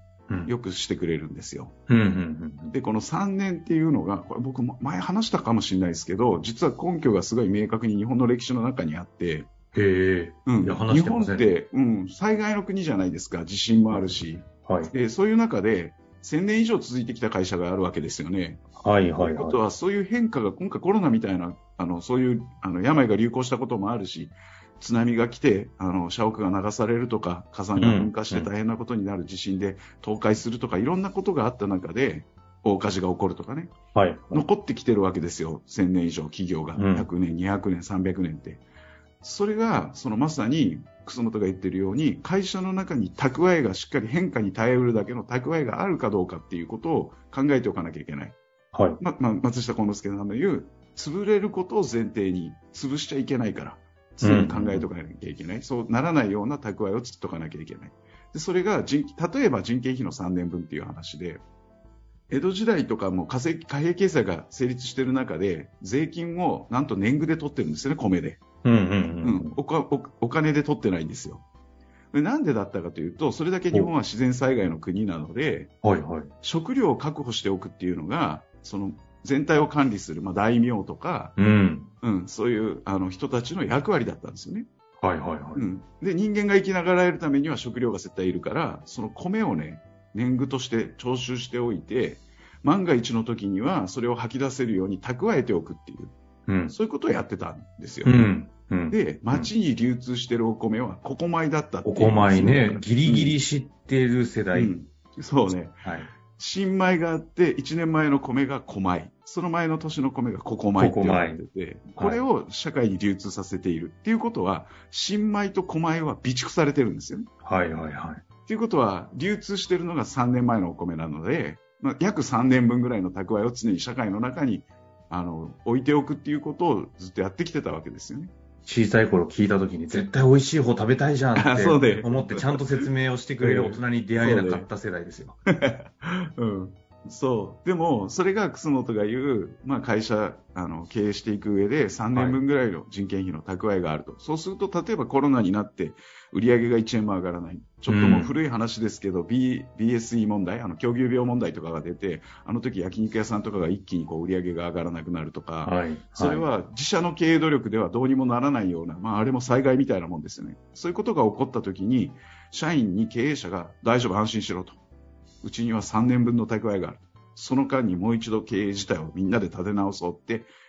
うんよくしてくれるんですよ。うんうんうんで、この3年っていうのが、これ僕も前話したかもしれないですけど、実は根拠がすごい明確に日本の歴史の中にあって、うん。へえ。うんいや話日してま本せんって、うん、災害の国じゃないですか、地震もあるし、はい。でそういう中で1000年以上続いてきた会社があるわけですよね。はいはいというこはとは、そういう変化が今回コロナみたいな、あのそういうあの病が流行したこともあるし、津波が来て、あの社屋が流されるとか、火山が噴火してうん大変なことになる地震で倒壊するとか、いろんなことがあった中で、大火事が起こるとかね、い。はい。残ってきてるわけですよ、1000年以上、企業が、うん100年、200年、300年って。それがそのまさに楠本が言ってるように会社の中に蓄えがしっかり変化に耐えうるだけの蓄えがあるかどうかっていうことを考えておかなきゃいけない。はい。まま松下幸之助さんの言う潰れることを前提に潰しちゃいけないから常に考えとかなきゃいけない、そうならないような蓄えをつっとかなきゃいけないでそれが人例えば人件費の3年分っていう話で江戸時代とかもう貨幣貨幣経済が成立してる中で税金をなんと年貢で取ってるんですよね、米で、うんううんんおかおお金で取ってないんですよでなんでだったかというとそれだけ日本は自然災害の国なので、うん。はいはい。食料を確保しておくっていうのがその全体を管理する、まあ、大名とか、うん。うん、そういうあの人たちの役割だったんですよね、はいはいはうい。ん、で人間が生きながらえるためには食料が絶対いるからその米をね年貢として徴収しておいて万が一の時にはそれを吐き出せるように蓄えておくっていううん。そういうことをやってたんですよ、うん。うん。で町に流通してるお米はここ米だったっていおう米ね、ギリギ、うんリ知ってる世代。うんそうねはい。新米があって、1年前の米が小米。その前の年の米がここ米って言われてて、こここ米れを社会に流通させている。っていうことは、新米と小米は備蓄されてるんですよね。はいはいはっていうことは、流通してるのが3年前のお米なので、まあ、約3年分ぐらいの蓄えを常に社会の中に、あの、置いておくっていうことをずっとやってきてたわけですよね。い。小さい頃聞いた時に絶対美味しい方食べたいじゃんあそうってね思ってちゃんと説明をしてくれる大人に出会えなかった世代ですよ。うん。そう。でも、それが楠本が言う、まあ、会社、あの、経営していく上で3年分ぐらいの人件費の蓄えがあると。そうすると、例えばコロナになって、売り上げが1円も上がらない。ちょっともう古い話ですけど、B、BSE 問題、あの、狂牛病問題とかが出て、あの時焼肉屋さんとかが一気にこう売り上げが上がらなくなるとか、はい。それは自社の経営努力ではどうにもならないような、まあ、あれも災害みたいなもんですよね。そういうことが起こった時に、社員に経営者が大丈夫、安心しろと。うちには3年分の蓄えがある。その間にもう一度経営自体をみんなで立て直そうって